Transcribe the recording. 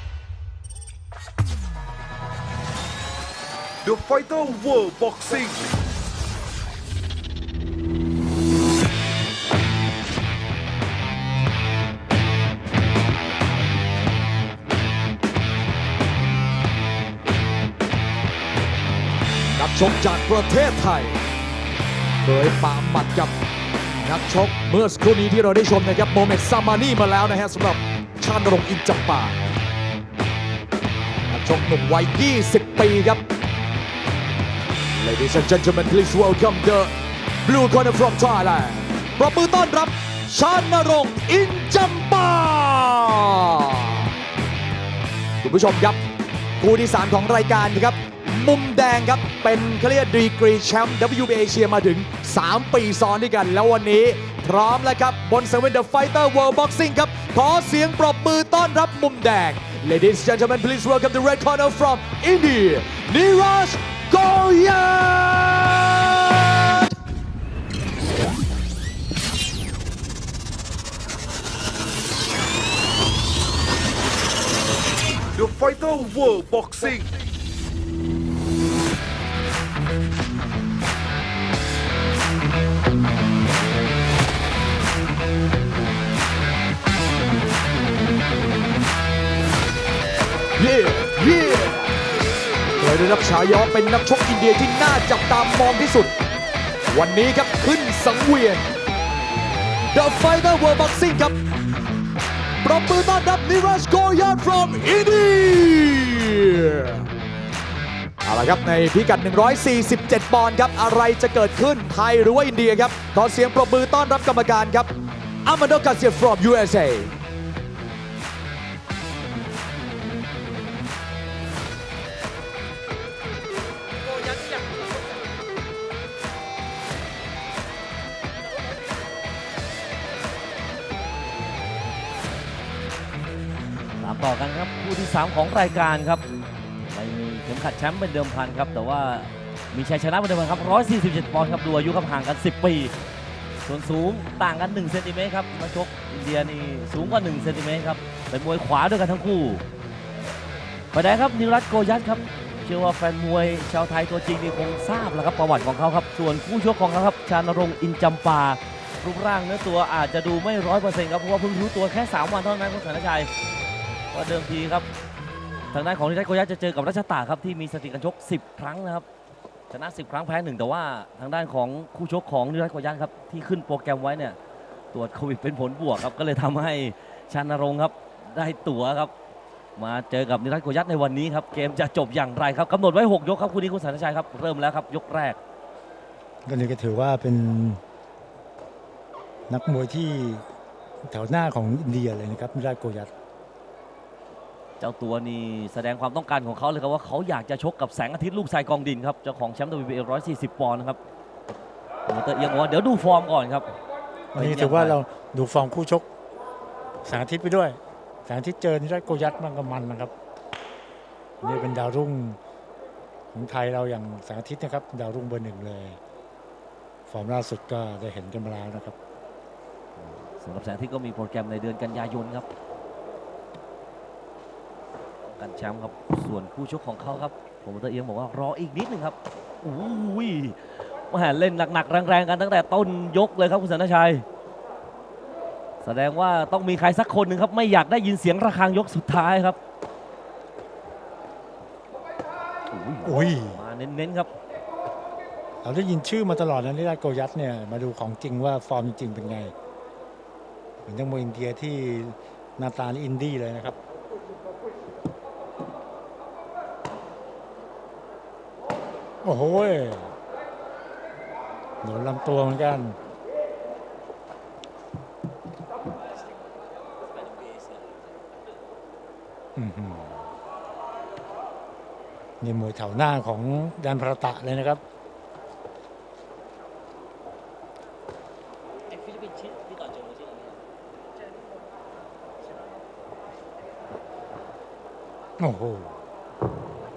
Fighter World Boxing นักชกจากประเทศไทย เคยปาหมัดกับนักชกเมื่อสักครู่นี้ที่เราได้ชมนะครับโมเมดซามานี่มาแล้วนะฮะสำหรับชาญรงอินจัมปานักชกหนุ่มวัย 20 ปีครับ Ladies and gentlemen please welcome the blue corner from Thailand ปรบมือต้อนรับชาญรงค์อินจัมปาคุณผู้ชมครับคู่ที่ 3 ของรายการนะครับ มุมแดงครับ เป็นเขาเรียกดีกรีแชมป์ WBA เอเชียมาถึง 3 ปีซ้อนด้วยกัน แล้ววันนี้พร้อมแล้วครับ บนสังเวียน The Fighter World Boxing ครับ ขอเสียงปรบมือต้อนรับมุมแดง Ladies and gentlemen please welcome the red corner from India Niraj Goyat The Fighter World Boxing ได้รับฉายาเป็นนักชกอินเดียที่น่าจับตามองที่สุด วันนี้ครับขึ้นสังเวียน The Fighter World Boxing ครับปรบมือต้อนรับนิรัชโกยาน from India เอาละครับในพิกัด 147 ปอนด์ครับ อะไรจะเกิดขึ้นไทยหรือว่าอินเดียครับ ขอเสียงปรบมือต้อนรับกรรมการครับอามาโดกาเซีย from USA ต่อกันครับคู่ที่ 3 ของรายการครับไม่มีเข็มขัดแชมป์เป็นเดิมพันครับ แต่ว่ามีชัยชนะเป็นเดิมพันครับ 147 ปอนด์ครับดูอายุครับห่างกัน 10 ปี ส่วนสูงต่างกัน 1 เซนติเมตรครับนักชกอินเดียนี่สูงกว่า 1 เซนติเมตรครับเป็นมวยขวาด้วยกันทั้งคู่ไปได้ครับนิรัตโกยัตครับเชื่อว่าแฟนมวยชาวไทยตัวจริงนี่คงทราบแล้วครับประวัติของเขาครับส่วนคู่ชกของเขาครับชานรงค์อินจำปารูปร่างเนื้อตัวอาจจะดูไม่ร้อยเปอร์เซ็นต์ครับเพราะว่าเพิ่งรู้ตัวแค่ 3 วันเท่านั้นคุณสารชัย ว่าเดิมทีครับ ทางด้านของนิรัตโกยัตจะเจอกับรัชตาครับที่มีสถิติการชก 10 ครั้งนะครับชนะ 10 ครั้งแพ้หนึ่งแต่ว่าทางด้านของคู่ชกของนิรัตโกยัตครับที่ขึ้นโปรแกรมไว้เนี่ยตรวจโควิดเป็นผลบวกครับ ก็เลยทำให้ชานรงครับได้ตั๋วครับ มาเจอกับนิรัตโกยัตในวันนี้ครับเกมจะจบอย่างไรครับกำหนดไว้ 6 ยกครับคู่นี้คุณสารชัยครับเริ่มแล้วครับยกแรกก็นี่ก็ถือว่าเป็นนักมวยที่แถวหน้าของอินเดียเลยนะครับมิราชโกยัต เจ้าตัวนี่แสดงความต้องการของเขาเลยครับว่าเขาอยากจะชกกับแสงอาทิตย์ลูกชายกองดินครับเจ้าของแชมป์ WBA 140 ปอนด์นะครับโปรโมเตอร์เอียงบอกว่าเดี๋ยวดูฟอร์มก่อนครับวันนี้ถือว่าเราดูฟอร์มคู่ชกแสงอาทิตย์ไปด้วย แสงอาทิตย์เจอนิราชโกยัตมันก็มันนะครับนี่เป็นดาวรุ่งของไทยเราอย่างแสงอาทิตย์นะครับ ดาวรุ่งเบอร์หนึ่งเลยฟอร์มล่าสุดก็ได้เห็นกันมาแล้วนะครับสำหรับแสงอาทิตย์ก็มีโปรแกรมในเดือนกันยายนครับ กันแชมป์ครับ ส่วนคู่ชกของเขาครับโปรโมเตอร์เอียงบอกว่ารออีกนิดหนึ่งครับอุ้ยแหมเล่นหนักๆแรงๆกันตั้งแต่ต้นยกเลยครับคุณสันชัย แสดงว่าต้องมีใครสักคนหนึ่งครับ ไม่อยากได้ยินเสียงระฆังยกสุดท้ายครับอุ้ยอุ้ยมาเน้นๆครับ เราได้ยินชื่อมาตลอดนะนิราชโกยัตเนี่ยมาดูของจริงว่าฟอร์มจริงๆเป็นไง เหมือนนักมวยอินเดียที่หน้าตานี่อินดี้เลยนะครับ โอ้โหยโดนลำตัวเหมือนกันอื้อหือนี่มวยแถวหน้าของแดนพระตะเลยนะครับฟิลิปปินส์ที่ต่อเจอชื่ออะไรโอ้โห